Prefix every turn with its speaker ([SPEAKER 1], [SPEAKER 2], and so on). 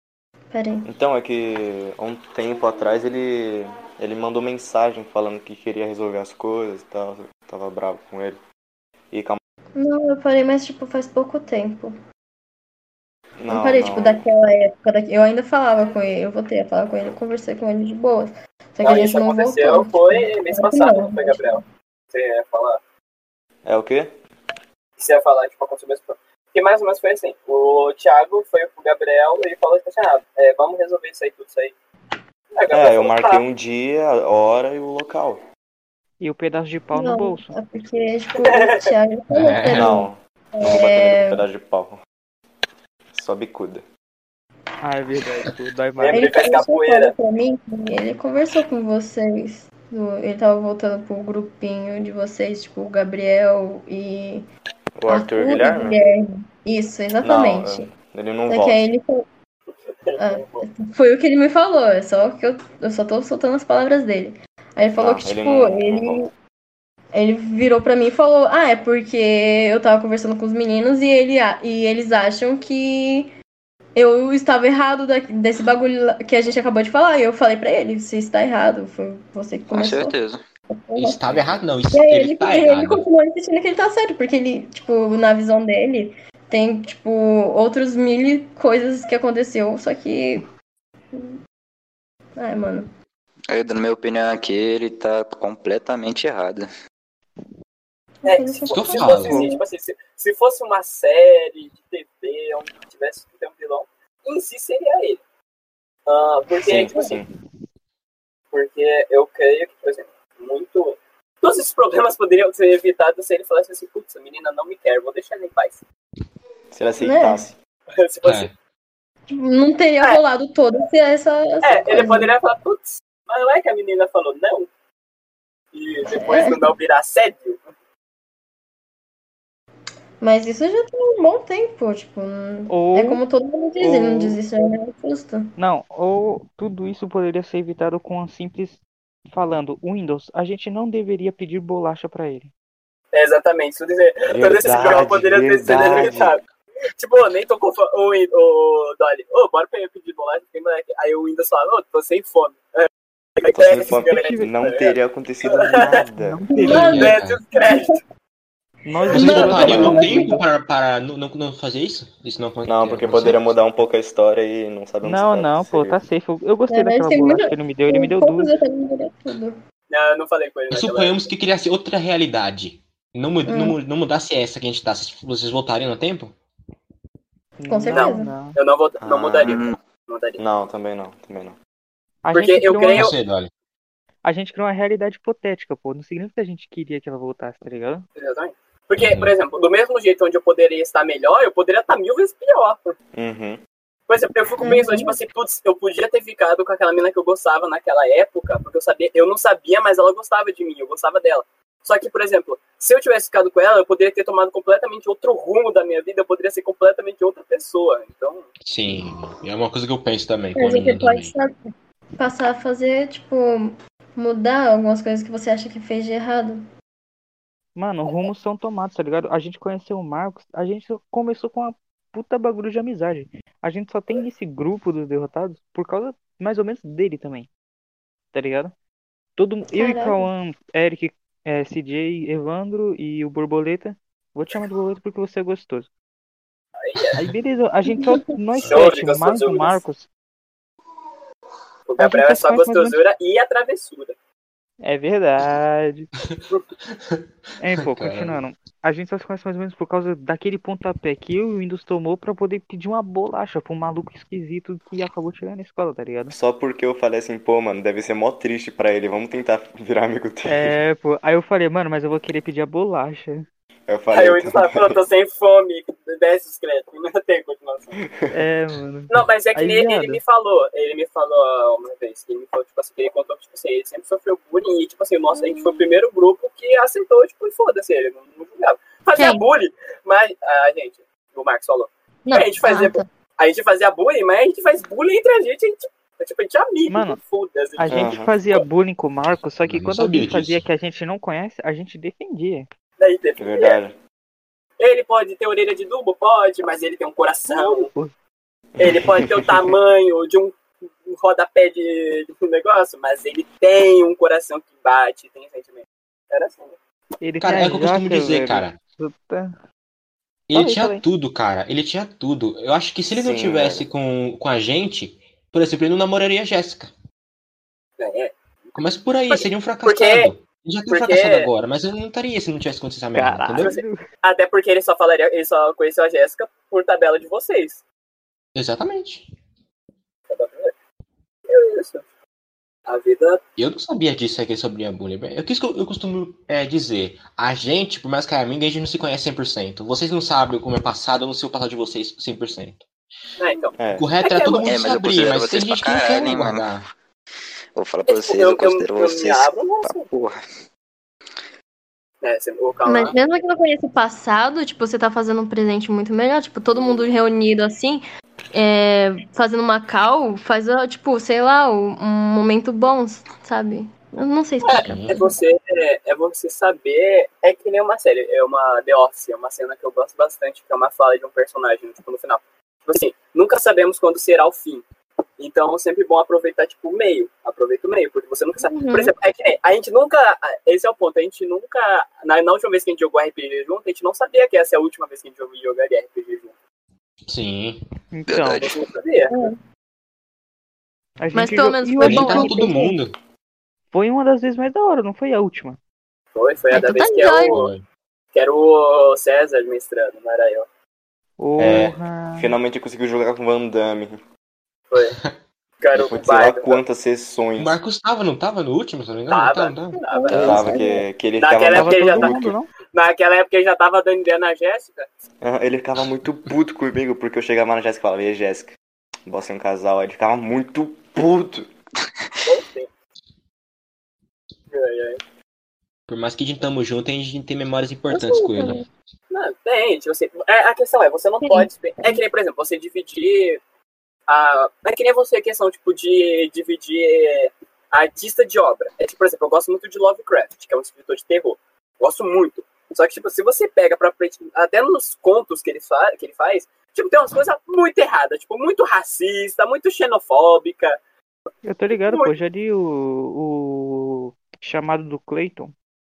[SPEAKER 1] parei.
[SPEAKER 2] Então, é que há um tempo atrás ele ele mandou mensagem falando que queria resolver as coisas e tal, eu tava bravo com ele. E calma,
[SPEAKER 1] Não, eu parei, mas tipo, faz pouco tempo.
[SPEAKER 2] não,
[SPEAKER 1] Não, parei,
[SPEAKER 2] não.
[SPEAKER 1] tipo, daquela época. daqui- Eu ainda falava com ele, eu voltei a falar com ele, eu conversei com ele de boas. Só é que
[SPEAKER 3] Não,
[SPEAKER 1] a gente
[SPEAKER 3] isso
[SPEAKER 1] não
[SPEAKER 3] aconteceu
[SPEAKER 1] voltou.
[SPEAKER 3] foi mês
[SPEAKER 1] Claro que
[SPEAKER 3] passado,
[SPEAKER 1] não.
[SPEAKER 3] não foi, Gabriel? Você ia falar,
[SPEAKER 2] É o quê?
[SPEAKER 3] você ia falar, tipo, aconteceu mesmo. Porque mais ou menos foi assim, o Thiago foi pro Gabriel e falou, tipo assim, ah, é, vamos resolver isso aí, tudo isso aí. Aí o Gabriel
[SPEAKER 2] É, eu
[SPEAKER 3] falou,
[SPEAKER 2] marquei
[SPEAKER 3] tá.
[SPEAKER 2] um dia, a hora e o local.
[SPEAKER 4] E o pedaço de pau
[SPEAKER 1] Não.
[SPEAKER 4] no bolso.
[SPEAKER 1] É porque, tipo, o Thiago falou né? É,
[SPEAKER 5] É.
[SPEAKER 1] pra mim.
[SPEAKER 2] Não, não vou bater nele com um pedaço de pau. Só bicuda.
[SPEAKER 4] Ah, é verdade. pô,
[SPEAKER 2] um
[SPEAKER 4] Dói mais.
[SPEAKER 3] Lembra,
[SPEAKER 1] Ele
[SPEAKER 3] ele faz
[SPEAKER 1] conversou
[SPEAKER 3] capoeira.
[SPEAKER 1] pra mim, ele conversou com vocês. do- Ele tava voltando pro grupinho de vocês, tipo, o Gabriel e
[SPEAKER 2] O Arthur,
[SPEAKER 1] e
[SPEAKER 2] Guilherme?
[SPEAKER 1] Guilherme. Isso, exatamente.
[SPEAKER 2] Não, Ele não
[SPEAKER 1] Só que
[SPEAKER 2] volta.
[SPEAKER 1] aí ele falou- ah, foi o que ele me falou, é só que eu, eu só tô soltando as palavras dele. Aí ele falou
[SPEAKER 2] Não,
[SPEAKER 1] que,
[SPEAKER 2] Ah, ele
[SPEAKER 1] tipo,
[SPEAKER 2] não- não
[SPEAKER 1] ele,
[SPEAKER 2] volta.
[SPEAKER 1] ele virou pra mim e falou, ah, é porque eu tava conversando com os meninos e, ele, a- e eles acham que eu estava errado da- desse bagulho lá- que a gente acabou de falar. E eu falei pra ele, você está errado, foi você que
[SPEAKER 6] Com
[SPEAKER 1] começou.
[SPEAKER 6] certeza.
[SPEAKER 5] Estava errado, não.
[SPEAKER 1] E aí
[SPEAKER 5] Ele
[SPEAKER 1] ele,
[SPEAKER 5] tá
[SPEAKER 1] ele
[SPEAKER 5] errado.
[SPEAKER 1] continua insistindo que ele tá certo, porque ele, tipo, na visão dele, tem, tipo, outros mil e coisas que aconteceu, só que. Ai, mano.
[SPEAKER 6] Aí, dando minha opinião aqui, ele tá completamente errado.
[SPEAKER 3] É, se,
[SPEAKER 5] que eu
[SPEAKER 3] for, se
[SPEAKER 5] falo.
[SPEAKER 3] fosse assim, tipo assim, se, se fosse uma série de TV onde tivesse que ter um vilão, em si seria ele. Ah, porque,
[SPEAKER 2] Sim,
[SPEAKER 3] tipo assim,
[SPEAKER 2] sim.
[SPEAKER 3] Porque eu creio que, por exemplo, muito. Todos esses problemas poderiam ser evitados se ele falasse assim: putz, a menina não me quer, vou deixar ela em paz.
[SPEAKER 1] né?
[SPEAKER 2] Se ele aceitasse.
[SPEAKER 3] se fosse...
[SPEAKER 1] assim.
[SPEAKER 5] É.
[SPEAKER 1] Não teria
[SPEAKER 3] É.
[SPEAKER 1] rolado todo se essa. essa
[SPEAKER 3] É,
[SPEAKER 1] coisa.
[SPEAKER 3] ele poderia falar: putz, mas não é que a menina falou não? E depois
[SPEAKER 1] É.
[SPEAKER 3] do não virar assédio?
[SPEAKER 1] Mas isso já tem um bom tempo, tipo. não-
[SPEAKER 4] Ou.
[SPEAKER 1] É como todo mundo diz, ele não
[SPEAKER 4] ou-
[SPEAKER 1] diz isso, ele não custa.
[SPEAKER 4] Não, ou tudo isso poderia ser evitado com um simples. Falando, Windows, a gente não deveria pedir bolacha pra ele.
[SPEAKER 3] É, exatamente. Tudo isso, todo esse problema poderia ter sido evitado. Tipo, ô, nem tô com fome. Ô, Win- ô, Dolly, ô, bora pra eu pedir bolagem, porque, moleque. Aí o Windows fala: ô, tô sem fome. É,
[SPEAKER 2] Tô sem
[SPEAKER 3] esse
[SPEAKER 2] fome.
[SPEAKER 3] crédito,
[SPEAKER 2] Não
[SPEAKER 3] tá ligado?
[SPEAKER 2] teria acontecido nada.
[SPEAKER 4] Não
[SPEAKER 1] Hum,
[SPEAKER 5] Mano,
[SPEAKER 4] teria.
[SPEAKER 3] É, esse crédito.
[SPEAKER 4] Nós
[SPEAKER 5] Vocês
[SPEAKER 1] Mano,
[SPEAKER 4] ignoramos a
[SPEAKER 5] voltariam no
[SPEAKER 4] palavra
[SPEAKER 1] mas-
[SPEAKER 5] tempo
[SPEAKER 4] Windows.
[SPEAKER 5] para, para não, não, não fazer isso? Isso não acontece.
[SPEAKER 2] Não, porque poderia mudar um pouco a história e não sabe onde
[SPEAKER 4] Não,
[SPEAKER 2] tá-
[SPEAKER 4] não, pô,
[SPEAKER 2] seria.
[SPEAKER 4] tá safe. Eu, eu gostei
[SPEAKER 1] É, mas
[SPEAKER 4] daquela
[SPEAKER 1] tem
[SPEAKER 4] bolacha
[SPEAKER 1] muita-
[SPEAKER 4] que ele me deu, ele me deu
[SPEAKER 1] Poucos
[SPEAKER 4] duas.
[SPEAKER 1] detalhes mudaria tudo.
[SPEAKER 3] Não, eu não falei com ele
[SPEAKER 5] E
[SPEAKER 3] naquela época.
[SPEAKER 5] suponhamos que criasse outra realidade. Não, mu-
[SPEAKER 1] Hum.
[SPEAKER 5] não, mu- não mudasse essa que a gente tá. Vocês- Vocês voltariam no tempo?
[SPEAKER 1] Com
[SPEAKER 4] Não,
[SPEAKER 1] certeza.
[SPEAKER 4] não.
[SPEAKER 3] Eu não, vou, não
[SPEAKER 2] Ah.
[SPEAKER 3] mudaria.
[SPEAKER 6] Hum,
[SPEAKER 3] Não mudaria.
[SPEAKER 2] Não, também não, também não.
[SPEAKER 4] A
[SPEAKER 3] Porque
[SPEAKER 4] gente
[SPEAKER 3] eu
[SPEAKER 4] criou
[SPEAKER 3] creio-
[SPEAKER 4] uma,
[SPEAKER 5] Você, Dolly.
[SPEAKER 4] a gente criou uma realidade hipotética, pô. Não significa que a gente queria que ela voltasse, tá ligado?
[SPEAKER 3] Exatamente. Porque,
[SPEAKER 5] Uhum.
[SPEAKER 3] por exemplo, do mesmo jeito onde eu poderia estar melhor, eu poderia estar mil vezes pior. Por
[SPEAKER 2] Uhum.
[SPEAKER 3] exemplo, eu fico pensando, tipo assim, putz, eu podia ter ficado com aquela mina que eu gostava naquela época, porque eu sabia, eu não sabia, mas ela gostava de mim, eu gostava dela. Só que, por exemplo, se eu tivesse ficado com ela, eu poderia ter tomado completamente outro rumo da minha vida, eu poderia ser completamente outra pessoa. Então,
[SPEAKER 5] Sim. É uma coisa que eu penso também.
[SPEAKER 1] Mas
[SPEAKER 5] Quando
[SPEAKER 1] você
[SPEAKER 5] não
[SPEAKER 1] pode
[SPEAKER 5] também.
[SPEAKER 1] sabe, passar a fazer, tipo, mudar algumas coisas que você acha que fez de errado.
[SPEAKER 4] Mano, rumos são tomados, tá ligado? A gente conheceu o Marcos, a gente só começou com uma puta bagulho de amizade. A gente só tem esse grupo dos derrotados por causa mais ou menos dele também, tá ligado? Todo, mu- eu e
[SPEAKER 1] Caraca.
[SPEAKER 4] Cauã, Eric, é, CJ, Evandro e o Borboleta. Vou te chamar de Borboleta porque você é gostoso. Aí beleza, a gente só. Nós
[SPEAKER 3] Não,
[SPEAKER 4] sete,
[SPEAKER 3] gostoso
[SPEAKER 4] mais o
[SPEAKER 3] mesmo.
[SPEAKER 4] Marcos.
[SPEAKER 3] O Gabriel
[SPEAKER 4] A gente
[SPEAKER 3] é só a
[SPEAKER 4] faz mais ou menos-
[SPEAKER 3] gostosura e a travessura.
[SPEAKER 4] É verdade. Hein, pô,
[SPEAKER 5] Caralho.
[SPEAKER 4] continuando. A gente só se conhece mais ou menos por causa daquele pontapé que eu e o Windows tomou pra poder pedir uma bolacha pro maluco esquisito que acabou de chegar na escola, tá ligado?
[SPEAKER 2] Só porque eu falei assim, pô, mano, deve ser mó triste pra ele, vamos tentar virar amigo dele.
[SPEAKER 4] É, pô. Aí eu falei, mano, mas eu vou querer pedir a bolacha.
[SPEAKER 2] Eu
[SPEAKER 3] Aí
[SPEAKER 2] falei, "Tá,
[SPEAKER 3] o Indo fala, pronto, tô sem fome, desce os créditos, não tem continuação.
[SPEAKER 4] É, mano.
[SPEAKER 3] Não, mas é que
[SPEAKER 4] Aí,
[SPEAKER 3] ele,
[SPEAKER 4] viado.
[SPEAKER 3] ele me falou, ele me falou uma vez, que ele me falou, tipo assim, que ele contou que tipo assim, ele sempre sofreu bullying e, tipo assim, nossa, a gente foi o primeiro grupo que aceitou, tipo, e foda-se, ele não, não julgava. Fazia
[SPEAKER 1] Quem?
[SPEAKER 3] bullying, mas, a gente, o Marcos falou,
[SPEAKER 1] Não,
[SPEAKER 3] É, a gente fazia-
[SPEAKER 1] ah, tá.
[SPEAKER 3] a gente fazia bullying, mas a gente faz bullying entre a gente, a gente, tipo, a gente é amigo,
[SPEAKER 4] Mano,
[SPEAKER 3] não foda-se.
[SPEAKER 4] A gente
[SPEAKER 2] Aham.
[SPEAKER 4] fazia bullying com o Marcos, só que
[SPEAKER 5] Eu não
[SPEAKER 4] quando
[SPEAKER 5] sabia
[SPEAKER 4] alguém fazia
[SPEAKER 5] disso.
[SPEAKER 4] que a gente não conhece, a gente defendia.
[SPEAKER 3] Daí teve-
[SPEAKER 2] É verdade.
[SPEAKER 3] Ele pode ter orelha de dubo? Pode, mas ele tem um coração.
[SPEAKER 4] Pô,
[SPEAKER 3] Ele pode ter o tamanho de um, um rodapé de, de um negócio, mas ele tem um coração que bate, tem sentimento. Era assim.
[SPEAKER 4] Ele
[SPEAKER 5] Cara,
[SPEAKER 4] tem
[SPEAKER 5] é
[SPEAKER 4] a
[SPEAKER 5] o que eu costumo
[SPEAKER 4] jaca,
[SPEAKER 5] dizer,
[SPEAKER 4] velho.
[SPEAKER 1] Tá
[SPEAKER 5] cara.
[SPEAKER 4] Puta.
[SPEAKER 5] Ele
[SPEAKER 4] Fala aí,
[SPEAKER 5] tinha
[SPEAKER 4] fala aí.
[SPEAKER 5] tudo, cara. Ele tinha tudo. Eu acho que se ele não
[SPEAKER 2] Sim,
[SPEAKER 5] tivesse com, com a gente, por exemplo, ele não namoraria a Jéssica.
[SPEAKER 3] É,
[SPEAKER 5] Começa por aí, seria um fracassado.
[SPEAKER 3] porque-
[SPEAKER 5] Ele já tem um
[SPEAKER 3] porque-
[SPEAKER 5] fracassado agora, mas ele não estaria se não tivesse acontecido essa merda, entendeu?
[SPEAKER 4] Caralho.
[SPEAKER 3] Até porque ele só falaria, ele só conheceu a Jéssica por tabela de vocês.
[SPEAKER 5] Exatamente.
[SPEAKER 3] É Isso. A vida.
[SPEAKER 5] Eu não sabia disso aqui sobre a bullying. É o que isso que eu, eu costumo é, dizer. A gente, por mais que é amiga, a gente não se conhece 100%. Vocês não sabem como é passado, eu não sei o passado de vocês 100%.
[SPEAKER 3] Ah, então.
[SPEAKER 2] É.
[SPEAKER 5] O correto
[SPEAKER 3] É
[SPEAKER 5] é,
[SPEAKER 3] que é
[SPEAKER 5] todo
[SPEAKER 3] bom.
[SPEAKER 5] mundo
[SPEAKER 6] É, mas eu
[SPEAKER 5] saber,
[SPEAKER 6] considero
[SPEAKER 5] mas tem
[SPEAKER 6] vocês
[SPEAKER 5] gente que
[SPEAKER 6] pra
[SPEAKER 5] não quer
[SPEAKER 6] caralho, hein, mano.
[SPEAKER 5] guardar.
[SPEAKER 6] Vou falar
[SPEAKER 3] É,
[SPEAKER 6] pra
[SPEAKER 3] tipo,
[SPEAKER 6] vocês,
[SPEAKER 3] eu,
[SPEAKER 6] eu
[SPEAKER 3] eu,
[SPEAKER 6] considero
[SPEAKER 3] eu me
[SPEAKER 6] vocês
[SPEAKER 3] abro, assim. não
[SPEAKER 6] pra
[SPEAKER 3] sei.
[SPEAKER 6] porra.
[SPEAKER 3] É, se- o Cauã-
[SPEAKER 1] Mas mesmo que não conheça o passado, tipo, você tá fazendo um presente muito melhor, tipo, todo mundo reunido assim, é, fazendo uma cal, faz, ó, tipo, sei lá, um um momento bom, sabe? Eu não sei explicar.
[SPEAKER 3] É você, é, é você saber. É que nem uma série, é uma The Office, é uma cena que eu gosto bastante, que é uma fala de um personagem, tipo, no final. Tipo assim, nunca sabemos quando será o fim. Então, sempre bom aproveitar, tipo, o meio. Aproveita o meio, porque você nunca sabe.
[SPEAKER 1] Uhum.
[SPEAKER 3] Por exemplo, é que nem, a gente nunca. Esse é o ponto, a gente nunca. Na, na última vez que a gente jogou RPG junto, a gente não sabia que essa é a última vez que a gente jogou- jogaria RPG junto.
[SPEAKER 6] É.
[SPEAKER 5] Sim.
[SPEAKER 4] Então,
[SPEAKER 3] A gente não sabia.
[SPEAKER 4] a gente
[SPEAKER 1] Mas pelo menos
[SPEAKER 4] e
[SPEAKER 1] foi
[SPEAKER 5] Eu
[SPEAKER 4] hoje
[SPEAKER 1] bom,
[SPEAKER 5] tava
[SPEAKER 1] né?
[SPEAKER 5] todo mundo.
[SPEAKER 4] Foi uma das vezes mais da hora, não foi a última.
[SPEAKER 3] Foi, foi a
[SPEAKER 1] É,
[SPEAKER 3] da
[SPEAKER 1] tu
[SPEAKER 3] vez
[SPEAKER 1] tá
[SPEAKER 3] que era o,
[SPEAKER 5] Foi.
[SPEAKER 3] que era o César administrando, não era eu.
[SPEAKER 4] Porra.
[SPEAKER 2] Finalmente conseguiu jogar com o Van Damme.
[SPEAKER 3] Foi. Que era o
[SPEAKER 2] Depois de sei lá
[SPEAKER 3] Biden,
[SPEAKER 2] quantas
[SPEAKER 5] O
[SPEAKER 2] sessões
[SPEAKER 5] Marcos tava, não tava no último, se eu não me engano?
[SPEAKER 3] Tava.
[SPEAKER 5] Não tava, não tava.
[SPEAKER 3] tava.
[SPEAKER 2] que tava, que, que ele
[SPEAKER 3] Naquela
[SPEAKER 2] ficava
[SPEAKER 4] Tava
[SPEAKER 3] época ele já
[SPEAKER 4] todo
[SPEAKER 3] tá-
[SPEAKER 4] mundo, não?
[SPEAKER 3] Naquela época ele já tava dando ideia na Jéssica.
[SPEAKER 2] Ah, Ele ficava muito puto comigo, porque eu chegava na Jéssica e falava, e aí, Jéssica, bora ser um casal. Aí Ele ficava muito puto.
[SPEAKER 3] Bom tempo. Ai, ai.
[SPEAKER 5] Por mais que a gente tamo junto, a gente tem memórias importantes com
[SPEAKER 3] né?
[SPEAKER 5] ele.
[SPEAKER 3] Não, tem, tipo assim, é, a questão é, você não
[SPEAKER 1] Sim.
[SPEAKER 3] pode. É que nem, por exemplo, você dividir. A, é que nem você a questão, tipo, de dividir é, artista de obra. É tipo, por exemplo, eu gosto muito de Lovecraft, que é um escritor de terror. Gosto muito. Só que, tipo, se você pega pra frente, até nos contos que ele, fa que ele faz, tipo, tem umas coisas muito erradas, tipo, muito racista, muito xenofóbica.
[SPEAKER 4] Eu tô ligado, pô.
[SPEAKER 3] Muito.
[SPEAKER 4] eu Já li o, o chamado do Clayton.